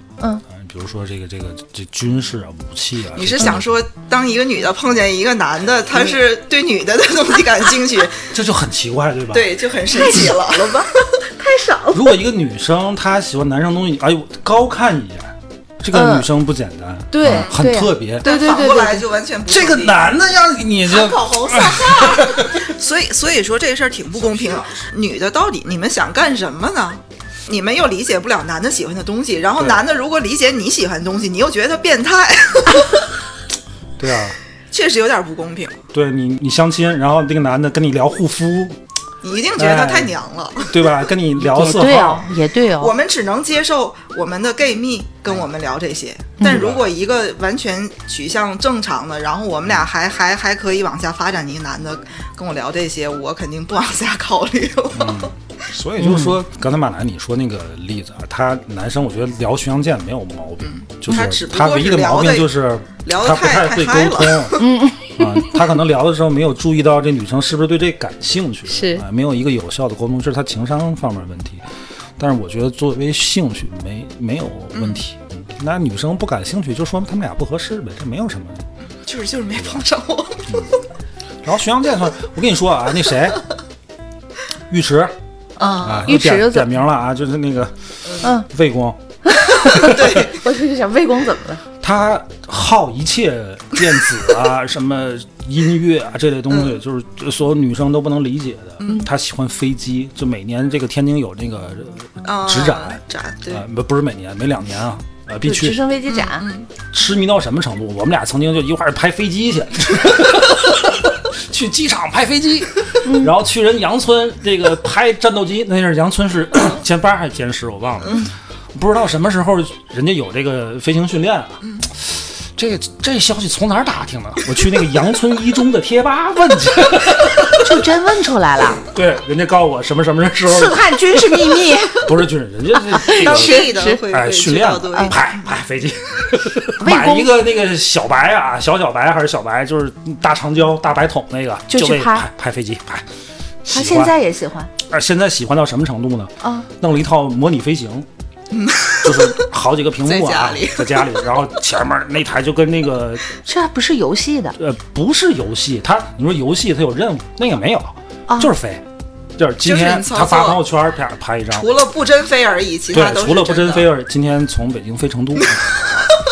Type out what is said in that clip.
嗯啊，比如说这个这个这军事啊、武器啊，你是想说，当一个女的碰见一个男的，他是对女的的东西感 兴趣，这就很奇怪，对吧？。对，就很神奇了。了吧，太少了。如果一个女生她喜欢男生东西，哎呦，高看一眼，这个嗯女生不简单，对啊很对特别。对对反对过来对，就完全不这个同意男的要你就口 红色号。 所以，所以说这事儿挺不公平。啊女的到底你们想干什么呢？你们又理解不了男的喜欢的东西，然后对男的如果理解你喜欢的东西，你又觉得他变态， 对啊，确实有点不公平。对你你相亲，然后那个男的跟你聊护肤，你一定觉得他哎太娘了。对吧？跟你聊也色对号哦，，也对我哦。们只能接受我们的 gay 蜜跟我们聊这些，哎但如果一个完全取向正常的，然后我们俩嗯还还还可以往下发展，一个男的跟我聊这些，我肯定不往下考虑了。嗯所以就是说，刚才马兰你说那个例子啊，他男生我觉得聊巡洋舰没有毛病，就嗯他是只不他过唯一是的聊毛病得就是聊得他不太会沟太嗨 通，啊，他可能聊的时候没有注意到这女生是不是对这感兴趣，是啊，没有一个有效的沟通，这是他情商方面问题。但是我觉得作为兴趣没没有问题，嗯那女生不感兴趣就说明他们俩不合适呗，这没有什么。 就是就是没碰上我，然后巡洋舰上，我跟你说啊，那谁，尉迟啊啊，，尉又点迟点怎么？名了啊，就是那个嗯，魏公。我就想魏公怎么了？他好一切电子啊、什么音乐啊这类东西，就是所有女生都不能理解的。他喜欢飞机，就每年这个天津有那个啊，直展，展对。呃，不不是每年，每两年啊，呃，必就直去。升飞机展，痴迷到什么程度？我们俩曾经就一块儿拍飞机去，去机场拍飞机，然后去人杨村这个拍战斗机，那是杨村是 前八还是前十，我忘了，不知道什么时候人家有这个飞行训练啊。这这消息从哪儿打听的？我去那个杨村一中的贴吧问去。 就真问出来了，对，人家告诉我什么什么时候刺探军事 秘密。不是军人，人家这当这个 E 地的会哎会训知练道了多一哎点。拍拍飞 机，为买公一个那个小白啊，小小白还是小白，就是大长焦大白筒那个，就就去为拍拍拍飞机拍。他喜现欢在也喜欢啊，现在喜欢到什么程度呢？啊，弄了一套模拟飞行，就是好几个屏幕啊 在家里，在家里，然后前面那台就跟那个这还不是游戏的，呃，不是游戏，它你说游戏它有任务，那个没有，哦就是飞，就是今就是天你操他发作朋友圈啪拍一张，除了不真飞而已，其对他，都是除了不真真的飞，儿，今天从北京飞成都，